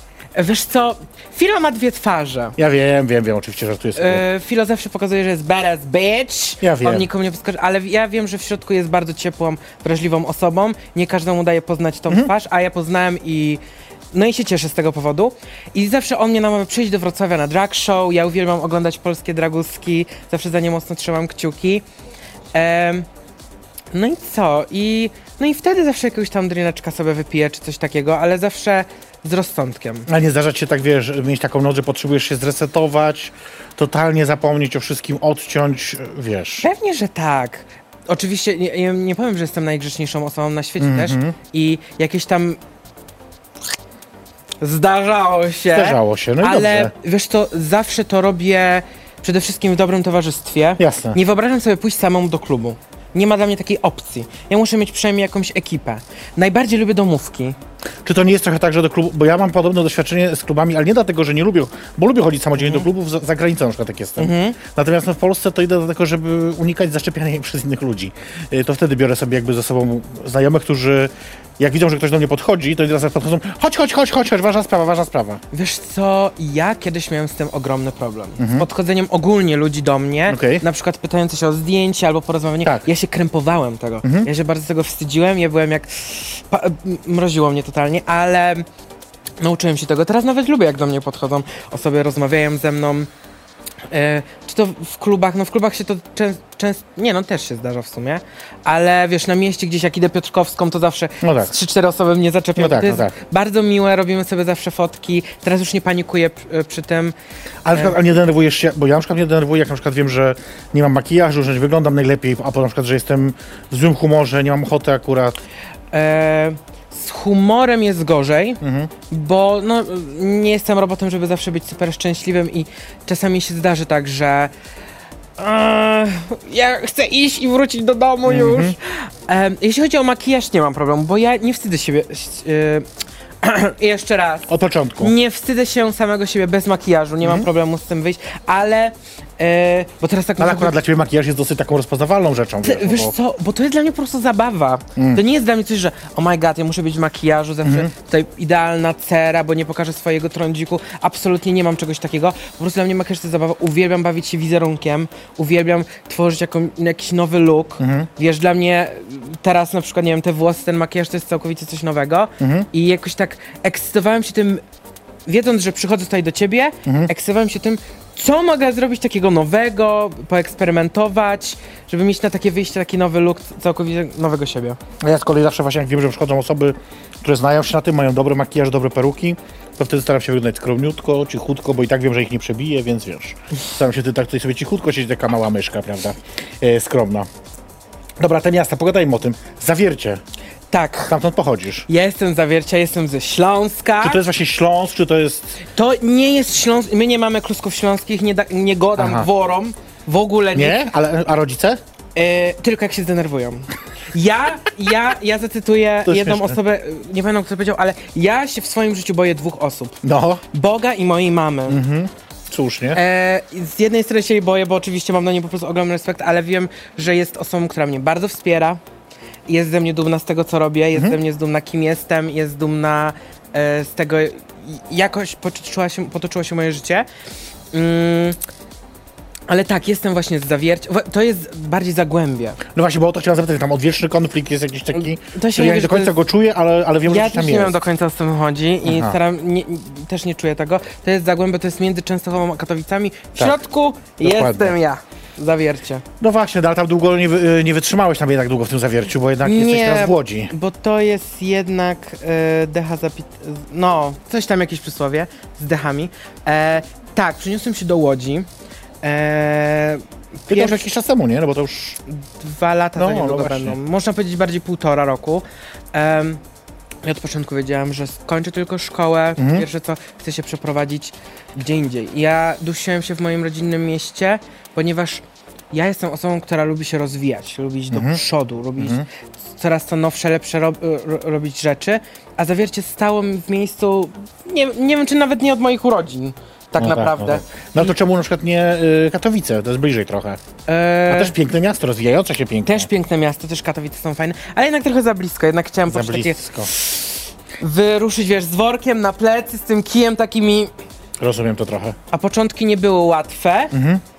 Wiesz co, Filo ma dwie twarze. Ja wiem, wiem, wiem, oczywiście żartuję sobie. E, Filo zawsze pokazuje, że jest badass bitch. Ja wiem. On nikomu nie podskoczy, ale ja wiem, że w środku jest bardzo ciepłą, wrażliwą osobą. Nie każdemu daje poznać tą Mhm. twarz, a ja poznałem i... No i się cieszę z tego powodu. I zawsze on mnie namawia przyjść do Wrocławia na drag show. Ja uwielbiam oglądać polskie draguski. Zawsze za nie mocno trzymam kciuki. Em, no i co? I, no i wtedy zawsze jakiegoś tam drineczka sobie wypiję, czy coś takiego, ale zawsze z rozsądkiem. Ale nie zdarza ci się tak, wiesz, mieć taką noc, że potrzebujesz się zresetować, totalnie zapomnieć o wszystkim, odciąć, wiesz. Pewnie, że tak. Oczywiście nie, nie, nie powiem, Mhm. że jestem najgrzeczniejszą osobą na świecie też i jakieś tam Zdarzało się. Zdarzało się, no i Ale dobrze. wiesz to zawsze to robię przede wszystkim w dobrym towarzystwie. Jasne. Nie wyobrażam sobie pójść samemu do klubu. Nie ma dla mnie takiej opcji. Ja muszę mieć przynajmniej jakąś ekipę. Najbardziej lubię domówki. Czy to nie jest trochę tak, że do klubu, bo ja mam podobne doświadczenie z klubami, ale nie dlatego, że nie lubię, bo lubię chodzić samodzielnie do klubów, za, za granicą na przykład tak jestem. Natomiast no, w Polsce to idę dlatego, żeby unikać zaszczepiania się przez innych ludzi. Y, To wtedy biorę sobie jakby ze sobą znajomych, którzy jak widzą, że ktoś do mnie podchodzi, to teraz podchodzą, chodź, chodź, chodź, chodź, chodź, ważna sprawa, ważna sprawa. Wiesz co, ja kiedyś miałem z tym ogromny problem. Z podchodzeniem ogólnie ludzi do mnie, Mhm. Okej. na przykład pytający się o zdjęcie albo porozmawianie. Tak. Mhm. Ja się krępowałem tego. Ja się bardzo tego wstydziłem, ja byłem jak... Pa... m- Mroziło mnie totalnie, ale nauczyłem się tego. Teraz nawet lubię, jak do mnie podchodzą osoby, rozmawiają ze mną. E, czy to w klubach? No w klubach się to często... Częst... Nie, no też się zdarza w sumie, ale wiesz, na mieście gdzieś jak idę Piotrkowską, to zawsze No tak. trzy, cztery osoby mnie zaczepią. No tak, To jest no tak. bardzo miłe, robimy sobie zawsze fotki. Teraz już nie panikuję przy, e, przy tym. Ale na E, przykład, a nie denerwujesz się, bo ja na przykład nie denerwuję, jak na przykład wiem, że nie mam makijażu, że nie wyglądam najlepiej, a po na przykład, że jestem w złym humorze, nie mam ochoty akurat. E, z humorem jest gorzej, Mhm. bo no, nie jestem robotem, żeby zawsze być super szczęśliwym i czasami się zdarzy tak, że e, ja chcę iść i wrócić do domu Mhm. już. E, jeśli chodzi o makijaż, nie mam problemu, bo ja nie wstydzę siebie. E, jeszcze raz. Od początku. Nie wstydzę się samego siebie bez makijażu, nie Mhm. mam problemu z tym wyjść, ale. e, bo teraz tak No, ale naprawdę- akurat dla ciebie makijaż jest dosyć taką rozpoznawalną rzeczą. Ty, no wiesz bo- co, bo to jest dla mnie po prostu zabawa. To nie jest dla mnie coś, że oh my god, ja muszę być w makijażu, zawsze tutaj idealna cera, bo nie pokażę swojego trądziku. Absolutnie nie mam czegoś takiego. Po prostu dla mnie makijaż to jest zabawa. Uwielbiam bawić się wizerunkiem, uwielbiam tworzyć jaką, jakiś nowy look. Wiesz, dla mnie teraz na przykład, nie wiem, te włosy, ten makijaż to jest całkowicie coś nowego. I jakoś tak ekscytowałem się tym wiedząc, że przychodzę tutaj do ciebie, Mhm. ekscytowałem się tym, co mogę zrobić takiego nowego, poeksperymentować, żeby mieć na takie wyjście taki nowy look całkowicie nowego siebie. A ja z kolei zawsze właśnie jak wiem, że przychodzą osoby, które znają się na tym, mają dobry makijaż, dobre peruki, to wtedy staram się wyglądać skromniutko, cichutko, bo i tak wiem, że ich nie przebije, więc wiesz, staram się ty tak tutaj sobie cichutko siedzieć, taka mała myszka, prawda, e, skromna. Dobra, te miasta, pogadajmy o tym. Zawiercie, Tak. stamtąd pochodzisz. Ja jestem z zawiercia, jestem ze Śląska. Czy to jest właśnie Śląsk, czy to jest... To nie jest Śląsk. My nie mamy klusków śląskich, nie, da, nie godam Aha. gworom. W ogóle nie. Nie? Ale, a rodzice? E, tylko jak się zdenerwują. Ja, ja, ja zacytuję To jedną śmieszne. osobę, nie pamiętam kto powiedział, ale ja się w swoim życiu boję dwóch osób. No, Boga i mojej mamy. Mhm. cóż, nie? E, z jednej strony się jej boję, bo oczywiście mam do niej po prostu ogromny respekt, ale wiem, że jest osobą, która mnie bardzo wspiera. Jest ze mnie dumna z tego, co robię, Mhm. jest ze mnie dumna, kim jestem, jest dumna e, z tego, i- jakoś potoczyła się, potoczyło się moje życie. Mm, ale tak, jestem właśnie z zawiercia. Wa- To jest bardziej zagłębie. No właśnie, bo o to chciałem zapytać, tam odwieczny konflikt jest jakiś taki, To się że ja nie mówi, do że to końca jest- go czuję, ale, ale wiem, Ja że coś też tam nie jest. wiem do końca o co tym chodzi i Aha. staram, nie, też nie czuję tego. To jest zagłębie, to jest między Częstochową a Katowicami. W Tak. środku Dokładnie. jestem ja. Zawiercie. No właśnie, no, ale tam długo nie, wy, nie wytrzymałeś tam jednak długo w tym zawierciu, bo jednak jesteś teraz w Łodzi. Bo to jest jednak e, decha zapit... z- No, coś tam jakieś przysłowie z dechami. E, tak, przeniosłem się do Łodzi. E, Ty to już pierwsze jakiś czas temu, nie? No bo to już... Tak dwa lata No, za no niedługo właśnie. będą. Można powiedzieć bardziej półtora roku. Em, ja od początku wiedziałam, że skończę tylko szkołę. Mhm. Pierwsze co, chcę się przeprowadzić gdzie indziej. Ja dusiłem się w moim rodzinnym mieście, ponieważ ja jestem osobą, która lubi się rozwijać, lubi iść Mhm. do przodu, lubi iść coraz to nowsze, lepsze rob, ro, robić rzeczy, a zawiercie stało mi w miejscu, nie, nie wiem czy nawet nie od moich urodzin, tak no naprawdę. Tak, no, tak. no to czemu na przykład nie y, Katowice? To jest bliżej trochę. E, tak. A też piękne miasto, rozwijające się pięknie. Też piękne miasto, też Katowice są fajne, ale jednak trochę za blisko, jednak chciałam Za poczuć takie blisko. wyruszyć, wiesz, z workiem na plecy, z tym kijem takimi, Rozumiem to trochę. a początki nie były łatwe,